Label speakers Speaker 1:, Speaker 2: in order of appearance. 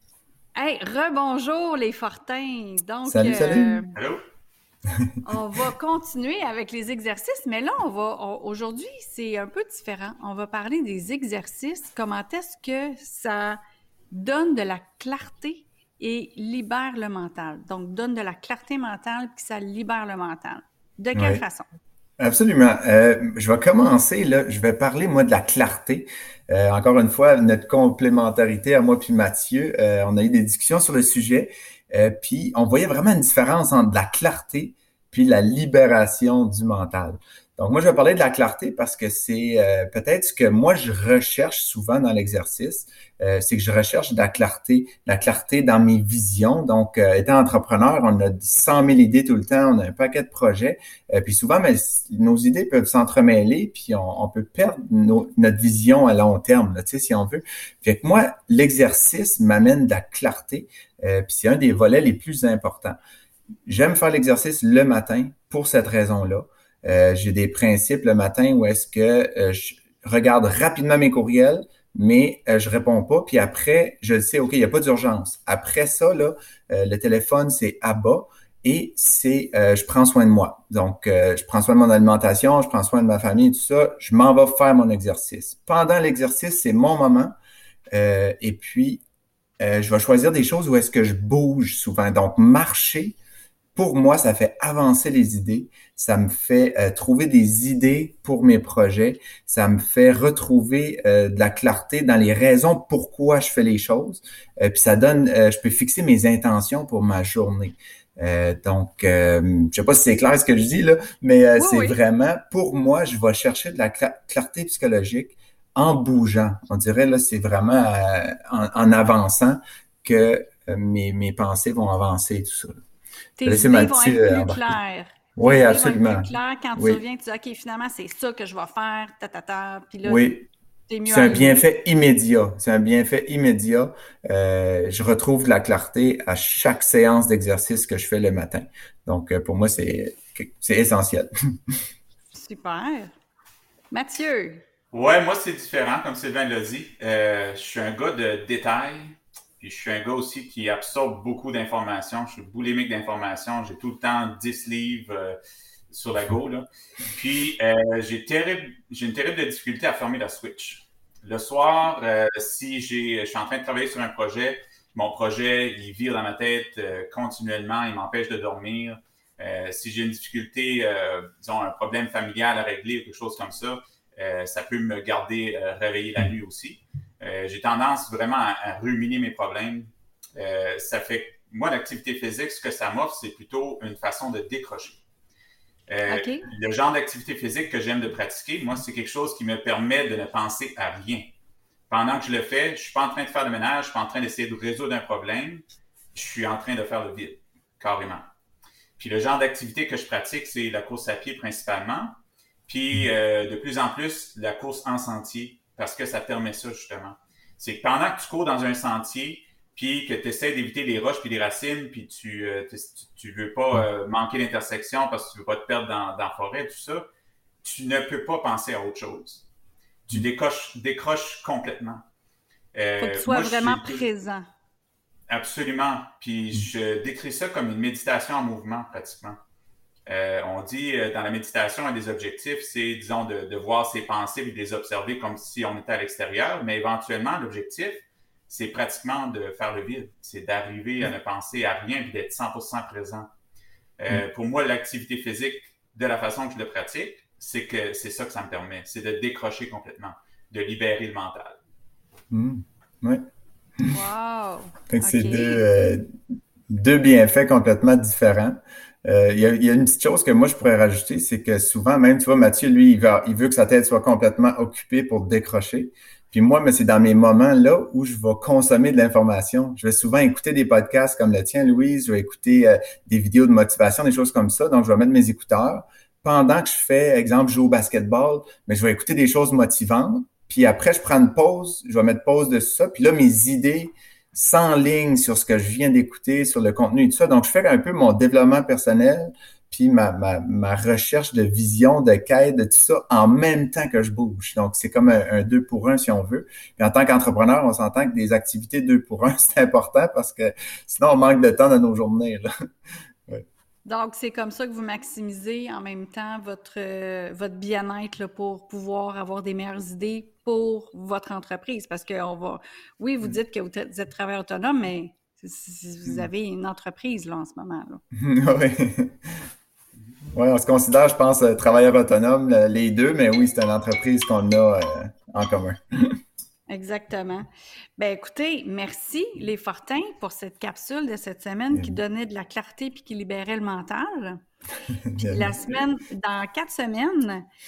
Speaker 1: Hey, rebonjour les Fortins.
Speaker 2: Donc, salut, salut.
Speaker 3: Allô?
Speaker 1: on va continuer avec les exercices, mais là, on va aujourd'hui, c'est un peu différent. On va parler des exercices. Comment est-ce que ça donne de la clarté et libère le mental? Donc, donne de la clarté mentale puis ça libère le mental. De quelle façon?
Speaker 2: Absolument. Euh, je vais commencer, là, je vais parler, moi, de la clarté. Euh, encore une fois, notre complémentarité à moi puis Mathieu, euh, on a eu des discussions sur le sujet. Euh, puis on voyait vraiment une différence entre la clarté puis la libération du mental. Donc moi, je vais parler de la clarté parce que c'est euh, peut-être ce que moi, je recherche souvent dans l'exercice, euh, c'est que je recherche de la clarté, la clarté dans mes visions. Donc, étant entrepreneur, on a 100 000 idées tout le temps, on a un paquet de projets, puis souvent, mais, nos idées peuvent s'entremêler, puis on, peut perdre notre vision à long terme, tu sais, si on veut. Fait que moi, l'exercice m'amène de la clarté, euh, puis c'est un des volets les plus importants. J'aime faire l'exercice le matin pour cette raison-là. Euh, j'ai des principes le matin où est-ce que euh, je regarde rapidement mes courriels, mais je réponds pas. Puis après, je sais, OK, il n'y a pas d'urgence. Après ça, là, le téléphone, c'est à bas et c'est je prends soin de moi. Donc, je prends soin de mon alimentation, je prends soin de ma famille, tout ça. Je m'en vais faire mon exercice. Pendant l'exercice, c'est mon moment. et puis, euh, je vais choisir des choses où est-ce que je bouge souvent. Donc, marcher, pour moi, ça fait avancer les idées, ça me fait euh, trouver des idées pour mes projets, ça me fait retrouver euh, de la clarté dans les raisons pourquoi je fais les choses, puis ça donne, je peux fixer mes intentions pour ma journée. donc, je sais pas si c'est clair ce que je dis là, mais c'est vraiment pour moi, je vais chercher de la clarté psychologique en bougeant. On dirait là, c'est vraiment euh, en, avançant que euh, mes, mes, pensées vont avancer tout ça.
Speaker 1: Tes idées vont être plus euh, claires.
Speaker 2: Oui, absolument.
Speaker 1: Vont être plus claires quand tu reviens, tu dis OK, finalement, c'est ça que je vais faire, ta ta ta. Puis là,
Speaker 2: oui. C'est un bienfait immédiat. C'est un bienfait immédiat. je retrouve la clarté à chaque séance d'exercice que je fais le matin. Donc, pour moi, c'est essentiel.
Speaker 1: Super. Mathieu,
Speaker 3: Ouais, moi, c'est différent, comme Sylvain l'a dit. Euh, je suis un gars de détails, puis je suis un gars aussi qui absorbe beaucoup d'informations. Je suis boulimique d'informations. J'ai tout le temps 10 livres euh, sur la go. Là. Puis, euh, j'ai, terrible, une terrible difficulté à fermer la switch. Le soir, si je suis en train de travailler sur un projet, mon projet, il vire dans ma tête continuellement, il m'empêche de dormir. si j'ai une difficulté, disons, un problème familial à régler ou quelque chose comme ça, euh, ça peut me garder euh, réveillé la nuit aussi. Euh, j'ai tendance vraiment à, ruminer mes problèmes. ça fait, moi, l'activité physique, ce que ça m'offre, c'est plutôt une façon de décrocher. Le genre d'activité physique que j'aime de pratiquer, moi, c'est quelque chose qui me permet de ne penser à rien. Pendant que je le fais, je suis pas en train de faire le ménage, je suis pas en train d'essayer de résoudre un problème, je suis en train de faire le vide, carrément. Puis le genre d'activité que je pratique, c'est la course à pied principalement. Puis euh, de plus en plus, la course en sentier, parce que ça permet ça justement. C'est que pendant que tu cours dans un sentier, puis que tu essaies d'éviter les roches puis les racines, puis tu euh, tu, veux pas euh, manquer l'intersection parce que tu veux pas te perdre dans, dans la forêt, tout ça, tu ne peux pas penser à autre chose. Tu décroches, décroches complètement.
Speaker 1: Faut que tu sois vraiment présent.
Speaker 3: Absolument. Puis je décris ça comme une méditation en mouvement, pratiquement. Euh, on dit euh, dans la méditation, un des objectifs, c'est, disons, de, voir ses pensées et de les observer comme si on était à l'extérieur, mais éventuellement, l'objectif, c'est pratiquement de faire le vide. C'est d'arriver à ne penser à rien et d'être 100% présent. Euh, mm. Pour moi, l'activité physique, de la façon que je le pratique, c'est que c'est ça que ça me permet. C'est de décrocher complètement, de libérer le mental.
Speaker 2: Mm. Oui.
Speaker 1: Wow!
Speaker 2: C'est deux, deux bienfaits complètement différents. Euh, il, y a, une petite chose que moi je pourrais rajouter, c'est que souvent, même, tu vois, Mathieu, lui, il, il veut que sa tête soit complètement occupée pour décrocher. Puis moi, mais c'est dans mes moments là où je vais consommer de l'information. Je vais souvent écouter des podcasts comme le tien, Louise. Je vais écouter euh, des vidéos de motivation, des choses comme ça. Donc, je vais mettre mes écouteurs. Pendant que je fais, exemple, jouer au basketball, mais je vais écouter des choses motivantes. Puis après, je prends une pause. Je vais mettre pause de ça. Puis là, mes idées sans ligne sur ce que je viens d'écouter, sur le contenu et tout ça. Donc, je fais un peu mon développement personnel, puis ma, ma, recherche de vision, de quête, de tout ça en même temps que je bouge. Donc, c'est comme un, deux pour un si on veut. Et en tant qu'entrepreneur, on s'entend que des activités deux pour un, c'est important parce que sinon, on manque de temps dans nos journées. Là.
Speaker 1: Donc, c'est comme ça que vous maximisez en même temps votre, euh, votre bien-être pour pouvoir avoir des meilleures idées pour votre entreprise. Parce que on va, oui, vous mm. dites que vous êtes travailleur autonome, mais vous mm. avez une entreprise là, en ce moment.
Speaker 2: oui. oui, on se considère, je pense, euh, travailleur autonome, les deux, mais oui, c'est une entreprise qu'on a euh, en commun.
Speaker 1: Exactement. Ben écoutez, merci les Fortins pour cette capsule de cette semaine qui donnait de la clarté puis qui libérait le mental. la semaine, dans quatre semaines,